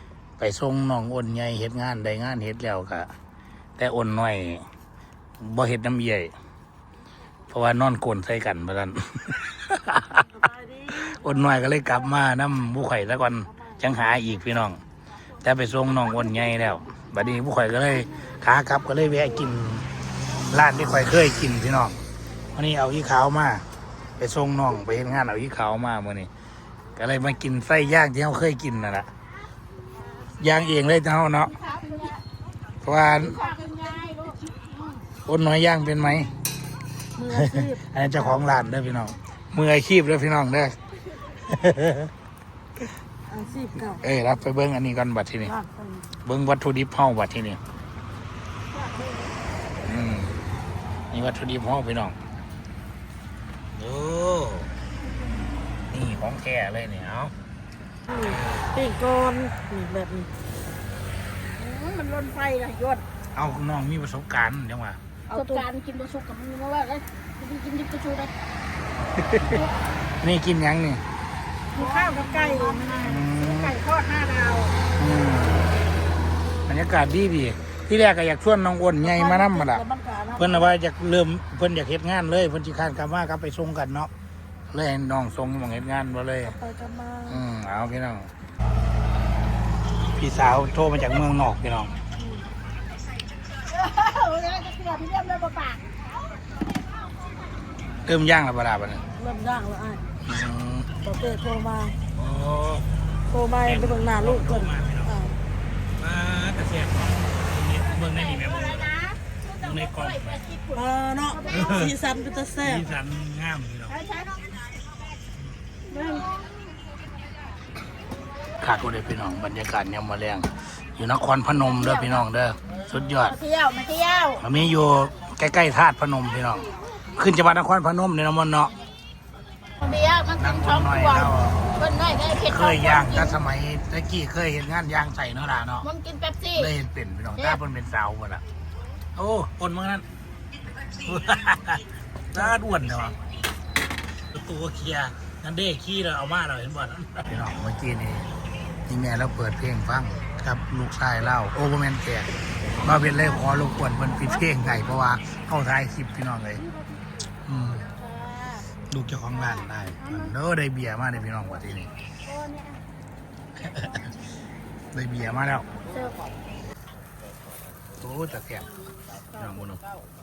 ไปส่งน้องอ้นใหญ่เฮ็ดงานได้งานเฮ็ดแล้วกะแต่อ้นน้อยบ่เฮ็ดน้ำเยี่ยเพราะว่านอนกลนใส่กันมาดันอ้นหน้อยก็เลยกลับมาน้ำผู้ไข่แล้วก่อนจังหาอีกพี่น้อง แต่ไปส่งน้องอ้นใหญ่แล้วบัดนี้ผู้ไข่ก็เลยขากลับก็เลยแวะกินร้านที่ข่อยเคยกินพี่น้องวันนี้เอาอีขาวมาไปส่งน้องไปเห็นงานเอาอีขาวมาเมื่อนี้ ก็เลยมากินไส้ย่างที่เขาเคยกินนั่นแหละย่างเองเลยเจ้าเนาะเพราะว่าอ้นน้อยย่างเป็นไหมมืออาชีพอันนี้เจ้าของร้านเด้อพี่น้องมืออาชีพเด้อพี่น้องเด้ออาชีพเก่าเอ้ยรับไปเบิ้งอันนี้ก่อนบัดที่นี่ลากไปเบิ้งวัตถุดิบเฮาบัดที่นี่อืมนี่วัตถุดิบเฮาพี่น้องโอ้ นี่ของแท้เลยเนี่ยเอานี่ปิ้งก้อนนี่แบบนี้อื้อมันล้นไฟนะยอดเอาน้องมีประสบการณ์จังหวะเอาประสบตัวการณ์กินบะสุกกับมึงมาว่าเลยกินกินดิบกระชูได้นี่กินหยังนี่มีข้าวกับไก่มันน่ะอืมไก่ทอดห้าดาวอืมบรรยากาศดีดีที่แรกก็อยากชวนน้องอ้นใหญ่มานํมาละแล้วมันก็นะเพิ่นน่ะว่าอยากเริ่มเพิ่นอยากเฮ็ดงานเลยเพิ่นสิคร้านกลับมากลับไปส่งกันเนาะ เลยให้น้องส่งหมองเฮ็ดงานมาเลย ไปกันมาอืมเอาพี่น้อง พี่สาวโทรมาจากเมืองนอกพี่น้อง เออจะเสียพี่เรียมเลยปะปากเริ่มย่างแล้วบ่ล่ะบัดนี้เริ่มย่างแล้วไอ้อืมต่อเตะโทรมาโอ้โทรมาไปเบิ่งหน้าลูกก่อนอ่ามาแต่เสียบเมืองในนี่แม่เมืองเมืองในกล่องเออเนาะสีสันเป็นตะแซ่บสีสันงามพี่น้อง ใช่ใช่เนาะ ขาดก็ได้พี่น้องบรรยากาศยามมาแรงอยู่นครพนมเด้อพี่น้องเด้อสุดยอดมาเที่ยวมาเที่ยวมันมีอยู่ใกล้ๆธาตุพนมพี่น้อง ขึ้นจังหวัดนครพนมเนี่ยนะมันเนาะเบียร์มันนั่กิงนคช่อนงน้อยตัวเราคนน้อยได้เผ็ดเคยย่างแต่สมัยตะกี้เคยเห็นงานย่างใส่เนาะล่ะเนาะมันกินเป๊ปซี่เลยเห็นเป็นพี่น้องถ้าเพิ่นเป็นสาวหมดละโอ้คนเมื่อนั้นน่าด้วนเนาะตัวเคลียร์ นั่นเด้ขี้เราเอามาเราเห็นบ่พี่น้องเมื่อกี้นี่ที่แม่เราเปิดเพลงฟังกับลูกชายเล่าโอเวอร์แมนแตกมาเป็นเลยขอรบกวนเพิ่นปิดเพลงไงเพราะว่าเข้าท้ายคลิปพี่น้องเลยอืมลูกเจ้าของร้านได้เด้อได้เบียร์มาได้พี่น้องกว่าที่นี่ได้เบียร์มาแล้วโอ้ตะแคบพี่น้องบุญ